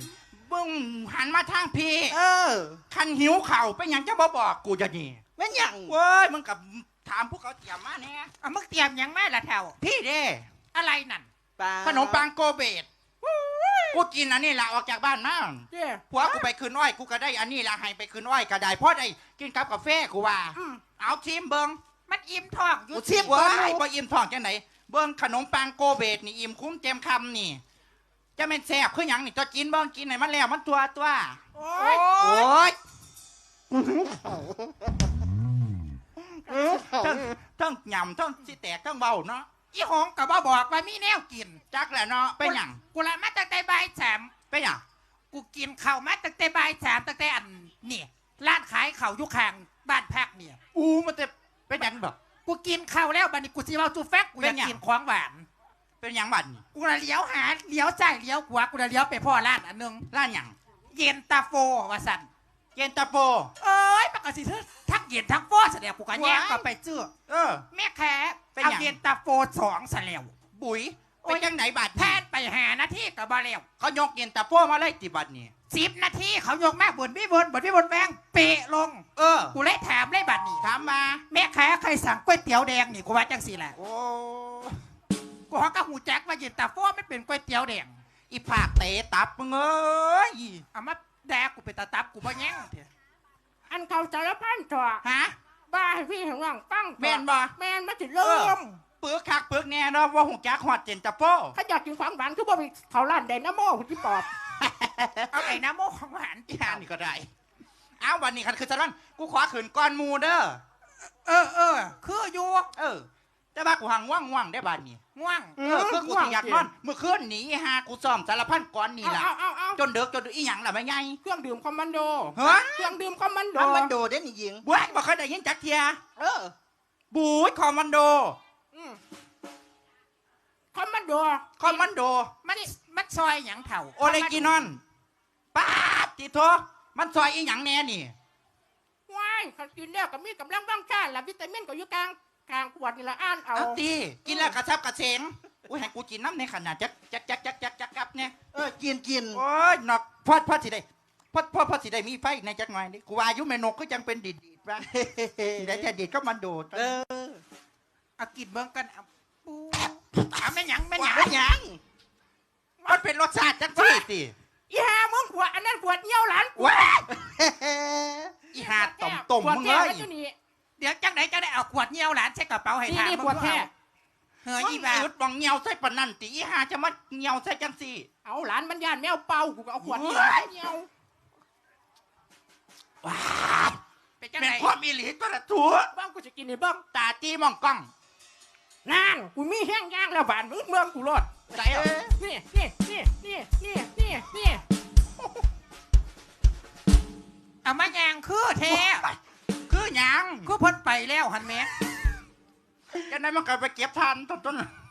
เบิ่งหันมาทางพี่เออ คันหิวเข่าวเป็นหยังจะบ่บอกกูจะนี่แม่นหยังเว้ยมึงกับถามพวกเขาเตรียมมาแน่เอามึงเตรียมหยังมาละเท่าพี่เด้อะไรนั่นปลาขนมปังโกเบตกูกินอันนี้ละออกจากบ้านมาเจ้ผัวกูไปคืนอ้อยกูก็ได้อันนี้ละให้ไปคืนอ้อยก็ได้เพราะได้กินกับกาแฟกูว่า อืมเอาชิมเบิงมันอิ่มท้องอยู่กูชิมเว้ยบ่อิ่มท้องจังไหนเบิงขนมปังโกเบตนี่อิ่มคุ้มเต็มคำนี่ จะเป็นแซ่บคือหยังนี่ตัวกินเบิงกินไหนมันแล้วมันตัวตัวโอ้โอ้ยยทั้งทั้งยำทั้งสิแตกทั้งเบาเนาะอีหงก็บ่บอกว่ามีแนวกิน จักแหละเนาะเป็นหยังกูละมาตั้งแต่บ่ายสามเป็นหยังกูกินข้าวมาตั้งแต่บ่ายสามตั้งแต่อันนี่ร้านขายข้าวอยุคางบ้านพักเนี่ยอู้มันจะเป็นหยังแบบกูกินข้าวแล้วบัดนี้กูสิเอาจูแฟกกูอยากเป็นหยังกินของหวาน เป็นหยังบัดนี่กูละเลี้ยวหาเลี้ยวซ้ายเลี้ยวขวากูละเลี้ยวไปพ่อร้านอันหนึงร้านหยังเย็นตาโฟว่าสั่นเย็นตาโฟเอ้ยปกติเธอทั้งเย็นทั้งโฟแสดงกูก็แย่งว้ายก็ไปเจื้อเออ แม่แค่เป็นเอาหยังเย็นตาโฟสองแสแล้วบุ๋ยโอ้เป็นยยังไหนบัดแพนี่นไปหานาทีก็บ่แล้วเขายกเย็นตาโฟมาเลยติบัดนี่สิบนาทีเขายกแม่บนพี่บนบนพี่บนแวงเปะลง เออกูเลยถามเลยบัดนี้ถามมา แม่ค้าใครสั่งก๋วยเตี๋ยวแดงนี่กูว่าจังสิแหละ โอ้ กูฮอกก็หูแจ็คว่าเย็นตาโฟไม่เป็นก๋วยเตี๋ยวแดงอีผากเตะตับมึงเอ้ยเอามาแดกกูไปตาตับกูบ่แย่งเถอะอันเขาสารพันตัวฮะบ้าให้พี่ของน้องฟังตัวแม่นบ่ แม่นมาถึงเริ่มปึกคักปึกแน่เนาะว่าหงจักหอดเย็นตาโฟถ้าอยากกินของหวานคือบ่มีเขาล้านแดงน้ำโม่คุณที่ปอบเอาไอ้น้ำโมกของหวานอีหานี่ก็ได้ เอาวันนี้คันคือสลันกูขอขืนก้อนหมูเด้อ เออเออคืออยู่ เออ แต่ว่ากูหังว่างว่างๆได้บาดนี้ง่วงเออคือกูสิอยากนอนเมื่อคืนหนีหากูซ้อมสารพันก่อนนี่เอาล่ะเอาเอาเอาจนเด็กจนดึกอีหยังล่ะไม่ไงเครื่องดื่มคอมมานโดเฮ้ยเครื่องดื่มคอมมานโดอันมันโดดได้นี่หญิงบุ้ยบ่เคยได้ยินจักเทียเออบูยคอมมานโดอืมคอมมานโดคอมมานโดมันมันซอยหยังเถ่าโอเลกินอนป้าดติโทมันซอยอีหยังแน่นี่ว้ายเขากินแล้วก็มีกำลังบ้างชาติละวิตามินก็อยู่กลาง กลางขวดนี่ละอ่านเอาเอาตีกินแล้วกระซับกระเฉงอุ้ยให้กูกินน้ำในขนาดจักจักจักจักจักจักกับเนี่ยเออกินกินโอ้ยนอกพอดพอดสิได้พอดพอดพอดสิได้มีไฟในจักหน่อยนี่กูว่าอายุแม่นกก็ยังเป็นดีดดีดๆว่าสิได้จะดีดก็มันโดดเออเอากินเบิ่งกันเอาปูเอาแม่หยังแม่หยังเป็นหยังมันเป็นรสชาติจังซี่สิอีห่ามึงขวดอันนั้นขวดเยี่ยวหลานกูว้าอีหาต่มต่มขวดมึงแก้เลวยมันอยู่นี่ เดี๋ยวจังไหนจะได้เอาขวดเงี้ยวหลานใช้กระเป๋าให้นี่ทานนี่มึงขวดแท้เฮ้ยมึอีงบ้าอึดบังเงียวใส่ปานนั่นติอีหาจะมาเงียวใส่จังซี่ เอาหลานมันย่านแมวเป่ากูก็เอาขวดนี่ว้ายเยี่ยวว้าเป็นจังเป็นไหนความอีหลีตัวละทัวบ้างกูจะกินนี่เบ้างตาจีมองกล้องนั่นกูมีแห้งย่างแล้วบานมึงเมืองกูรอดใจเอ้ยนี่นี่นี่นี่นี่นี่นี่เอามายางคือแท้ คือหยังคือเพ้นไปแล้วหันแม่จังไดมันก็ไปเก็บทานต้นต้น